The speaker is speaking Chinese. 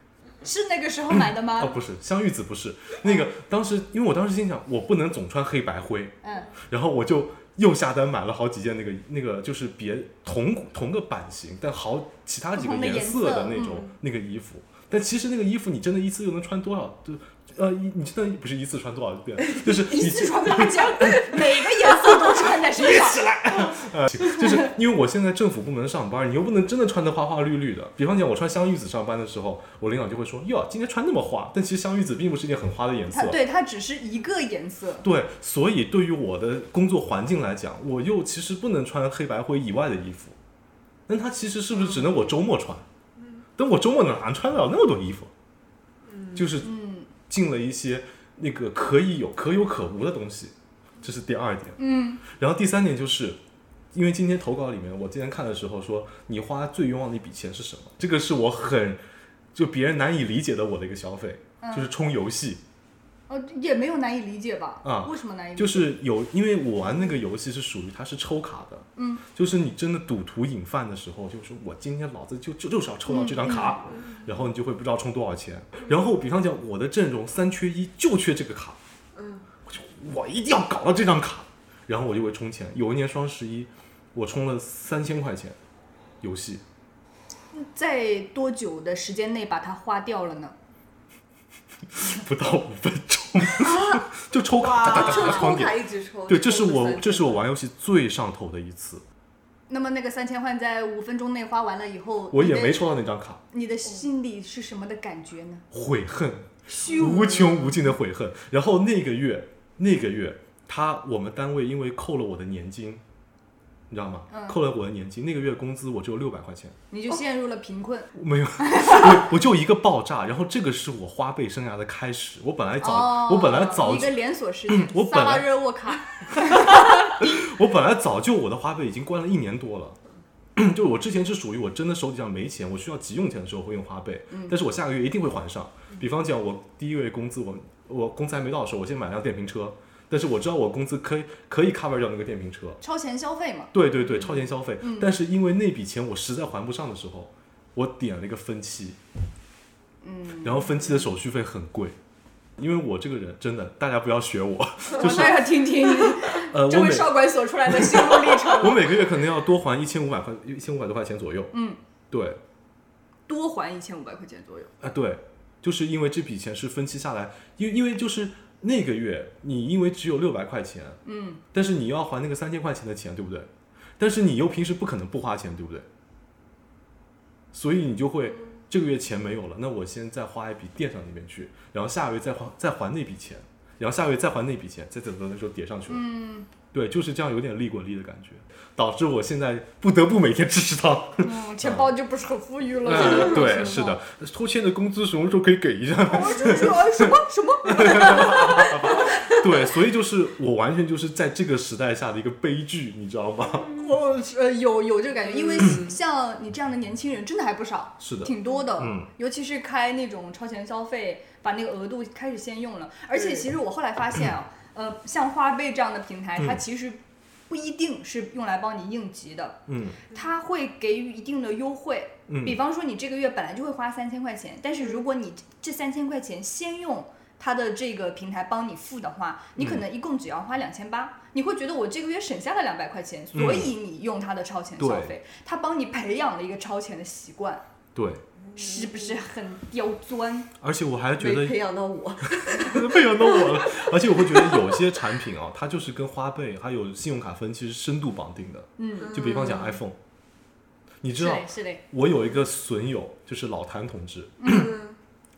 是那个时候买的哦，吗？不是，香芋紫不是那个，当时因为我当时心想，我不能总穿黑白灰，嗯，然后我就又下单买了好几件那个那个就是别同同个版型，但好其他几个不同的颜颜色的色嗯那种那个衣服。但其实那个衣服你真的一次又能穿多少？就呃，一你真的不是一次穿多少遍，就是 你一这次穿八件， 每个颜色都穿在身 上。呃，就是因为我现在政府部门上班，你又不能真的穿的花花绿绿的。比方讲，我穿香芋紫上班的时候，我领导就会说：“哟，今天穿那么花。”但其实香芋紫并不是一件很花的颜色它。对它只是一个颜色，对，所以对于我的工作环境来讲，我又其实不能穿黑白灰以外的衣服，那它其实是不是只能我周末穿？但我周末哪能穿得了那么多衣服？就是进了一些那个可以有可有可无的东西，这是第二点。嗯，然后第三点就是，因为今天投稿里面，我今天看的时候说，你花最冤枉的一笔钱是什么？这个是我很就别人难以理解的我的一个消费，就是充游戏。哦，也没有难以理解吧？啊为什么难以理解？就是有，因为我玩那个游戏是属于它是抽卡的，嗯，就是你真的赌徒瘾犯的时候，就是我今天老子就就就是要抽到这张卡，嗯然后你就会不知道充多少钱。然后比方讲我的阵容三缺一，就缺这个卡，嗯，我就我一定要搞到这张卡，然后我就会充钱。有一年双十一，我充了三千块钱游戏，在多久的时间内把它花掉了呢？不到五分钟， 就抽卡，哒哒哒抽哒狂啊抽卡点。一直抽。啊对，这是抽了我三这 是我玩游戏最上头的一次，那么那个三千块在五分钟内花完了以后，我你也的没抽到那张卡。你的心里是什么的感觉呢？悔恨，虚无穷无尽的悔恨。然后那个月，那个月他我们单位因为扣了我的年金，你知道吗？嗯扣了我的年金，那个月工资我只有六百 块钱，你就陷入了贫困。没有，我我就一个爆炸。然后这个是我花呗生涯的开始。我本来早，哦，我本来早一就个连锁事件， 我萨本拉来热沃卡，我本来早就我的花呗已经关了一年多了。就我之前是属于我真的手底上没钱，我需要急用钱的时候会用花呗，但是我下个月一定会还上。比方讲，我第一个月工资我我工资还没到的时候，我先买辆电瓶车，但是我知道我工资可以可以 cover 掉那个电瓶车。超前消费嘛。对对对，超前消费。但是因为那笔钱我实在还不上的时候，我点了一个分期，嗯，然后分期的手续费很贵，因为我这个人真的，大家不要学我， 我倒要听 听呃，这我位每少管所出来的心路历程，我每个月可能要多还一千五百块，一千五百多块钱左右。嗯，对，多还一千五百块钱左右。啊对，就是因为这笔钱是分期下来，因为因为就是那个月你因为只有六百块钱，嗯，但是你要还那个三千块钱的钱，对不对？但是你又平时不可能不花钱，对不对？所以你就会这个月钱没有了，那我先再花一笔垫上那边去，然后下个月再还再还那笔钱，然后下个月再还那笔钱，再怎么的时候叠上去了。嗯，对，就是这样，有点利滚利的感觉，导致我现在不得不每天吃食堂。 嗯，钱包就不是很富裕了。 嗯， 对，是的，拖欠的工资什么时候可以给一下？哦我就说什么什么，对，所以就是我完全就是在这个时代下的一个悲剧，你知道吗？我呃有有这个感觉，因为像你这样的年轻人真的还不少，是的，挺多的，嗯尤其是开那种超前消费，把那个额度开始先用了。而且对其实我后来发现 啊，呃，像花呗这样的平台，嗯它其实不一定是用来帮你应急的，嗯它会给予一定的优惠。比嗯，方说你这个月本来就会花三千块钱，但是如果你这三千块钱先用。它的这个平台帮你付的话，你嗯可能一共只要花两千八，你会觉得我这个月省下了两百块钱，所嗯以你用它的超前对消费，它帮你培养了一个超前的习惯。对，是不是很刁钻？而且我还 觉没得 培养到我，被养到我了，而且我会觉得有些产品啊，它就是跟花呗还有信用卡分期是深度绑定的，嗯，就比方讲 iPhone，你知是道嘞，是嘞，我有一个损友，就是老谭同志，嗯